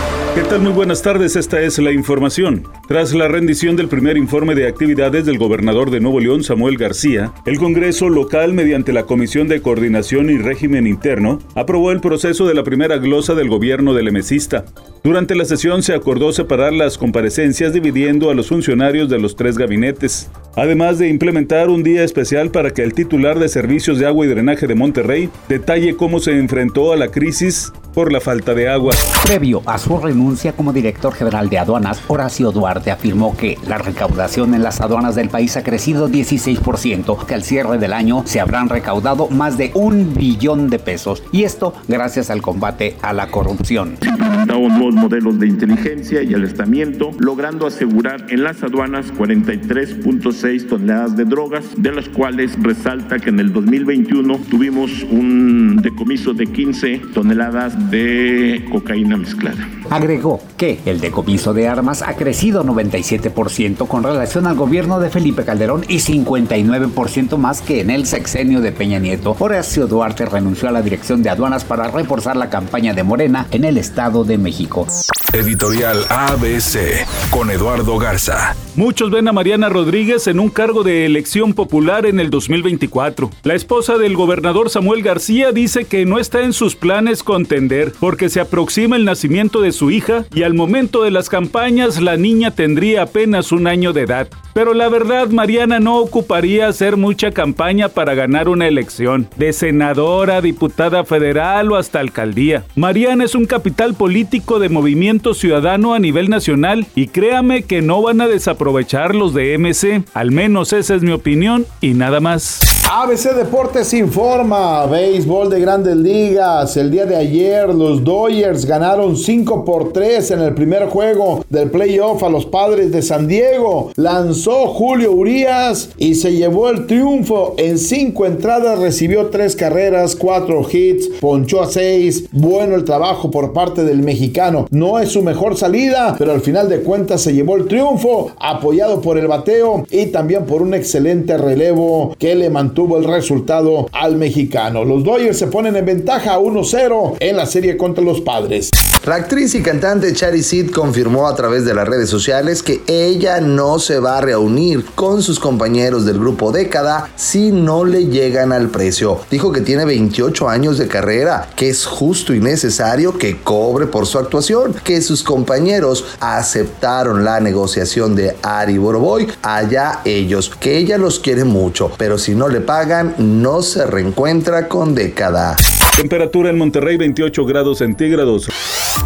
¿Qué tal? Muy buenas tardes, esta es la información. Tras la rendición del primer informe de actividades del gobernador de Nuevo León, Samuel García, el Congreso local, mediante la Comisión de Coordinación y Régimen Interno, aprobó el proceso de la primera glosa del gobierno del emesista. Durante la sesión se acordó separar las comparecencias dividiendo a los funcionarios de los tres gabinetes, además de implementar un día especial para que el titular de Servicios de Agua y Drenaje de Monterrey detalle cómo se enfrentó a la crisis por la falta de agua. Previo a su renuncia como director general de aduanas, Horacio Duarte afirmó que la recaudación en las aduanas del país ha crecido 16%, que al cierre del año se habrán recaudado más de un billón de pesos, y esto gracias al combate a la corrupción. Nuevos modelos de inteligencia y alistamiento, logrando asegurar en las aduanas 43.6 toneladas de drogas, de las cuales resalta que en el 2021 tuvimos un decomiso de 15 toneladas de cocaína mezclada. Agregó que el decomiso de armas ha crecido 97% con relación al gobierno de Felipe Calderón y 59% más que en el sexenio de Peña Nieto. Horacio Duarte renunció a la dirección de aduanas para reforzar la campaña de Morena en el Estado de México. Editorial ABC con Eduardo Garza. Muchos ven a Mariana Rodríguez en un cargo de elección popular en el 2024. La esposa del gobernador Samuel García dice que no está en sus planes contender porque se aproxima el nacimiento de su hija y al momento de las campañas la niña tendría apenas un año de edad. Pero la verdad, Mariana no ocuparía hacer mucha campaña para ganar una elección, de senadora, diputada federal o hasta alcaldía. Mariana es un capital político de movimiento ciudadano a nivel nacional y créame que no van a desaprovechar los de MC, al menos esa es mi opinión y nada más. ABC Deportes informa, béisbol de grandes ligas. El día de ayer los Dodgers ganaron 5 por 3 en el primer juego del playoff a los padres de San Diego. Lanzó Julio Urias y se llevó el triunfo. En 5 entradas recibió 3 carreras, 4 hits, ponchó a 6. Bueno el trabajo por parte del mexicano. No es su mejor salida, pero al final de cuentas se llevó el triunfo, apoyado por el bateo y también por un excelente relevo que le mantuvo tuvo el resultado al mexicano. Los Dodgers se ponen en ventaja 1-0 en la serie contra los Padres. La actriz y cantante Chari Sid confirmó a través de las redes sociales que ella no se va a reunir con sus compañeros del grupo Década si no le llegan al precio. Dijo que tiene 28 años de carrera, que es justo y necesario que cobre por su actuación, que sus compañeros aceptaron la negociación de Ari Boroboy, allá ellos, que ella los quiere mucho, pero si no le pagan, no se reencuentra con década. Temperatura en Monterrey 28 grados centígrados.